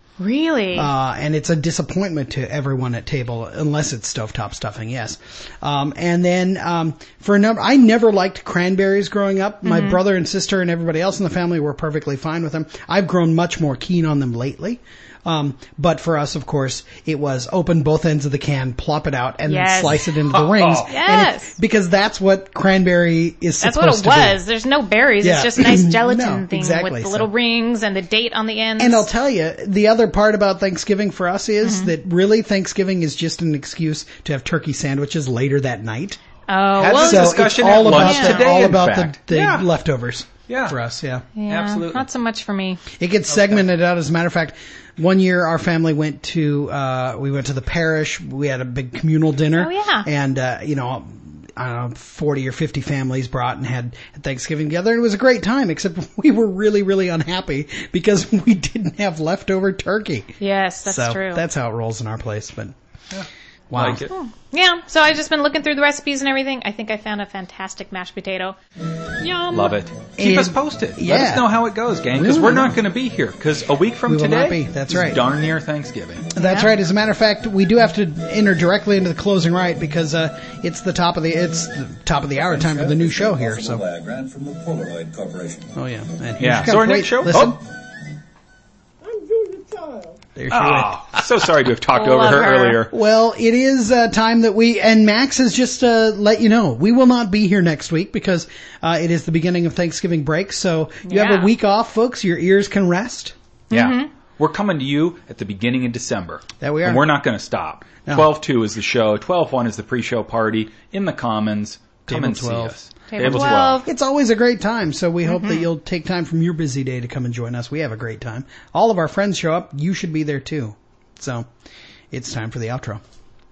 Really? Uh, and it's a disappointment to everyone at table, unless it's stovetop stuffing, yes. Um, and then, um, for a number, I never liked cranberries growing up. My Mm-hmm. Mhm. brother and sister and everybody else in the family were perfectly fine with them. I've grown much more keen on them lately. Um, but for us, of course, it was open both ends of the can, plop it out, and then Yes. slice it into the rings. And it's- Yes. because that's what cranberry is That's what supposed it to be. was. There's no berries. Yeah. It's just nice gelatin No, thing exactly, with the so- little rings and the date on the end. And I'll tell you, the other part about Thanksgiving for us is Mm-hmm. that really Thanksgiving is just an excuse to have turkey sandwiches later that night. Oh, Had well, this so discussion it's all at lunch about the, today, all in about fact. the, the Yeah. leftovers. Yeah. for us, yeah, yeah, Not so much for me. It gets segmented out. As a matter of fact, one year our family went to uh, we went to the parish. We had a big communal dinner. Oh, yeah. and uh, you know. I don't know, 40 or 50 families brought and had Thanksgiving together. It was a great time, except we were really, really unhappy because we didn't have leftover turkey. Yes, that's so true. That's how it rolls in our place, but. Wow. Like it. yeah. So I've just been looking through the recipes and everything. I think I found a fantastic mashed potato. Yum. Love it. Keep And- us posted. yeah. Let us know how it goes, gang, because We we're will. not going to be here. Because a week from We will today, not be. That's is right. darn near Thanksgiving. That's right. As a matter of fact, we do have to enter directly into the closing right because uh, it's the top of the it's the top of the hour time for the new show here. So, By a grant from the Polaroid Corporation. oh yeah, and Yeah. here's- So our wait, next show- Oh. Listen, Oh. there she went. Oh, so sorry to have talked over Love her, her. earlier. Well, it is uh, time that we and Max has just uh, let you know we will not be here next week because uh, it is the beginning of Thanksgiving break. So you have Yeah. a week off, folks. Your ears can rest. Yeah. Mm-hmm. We're coming to you at the beginning of December. That we are. And we're not going to stop. No. 12 2 is the show, 12 1 is the pre show party in the Commons. Come Table and 12. see us. twelve. It's always a great time, so we hope that you'll take time from your busy day to come and join us. We have a great time. All of our friends show up. You should be there too. So it's time for the outro.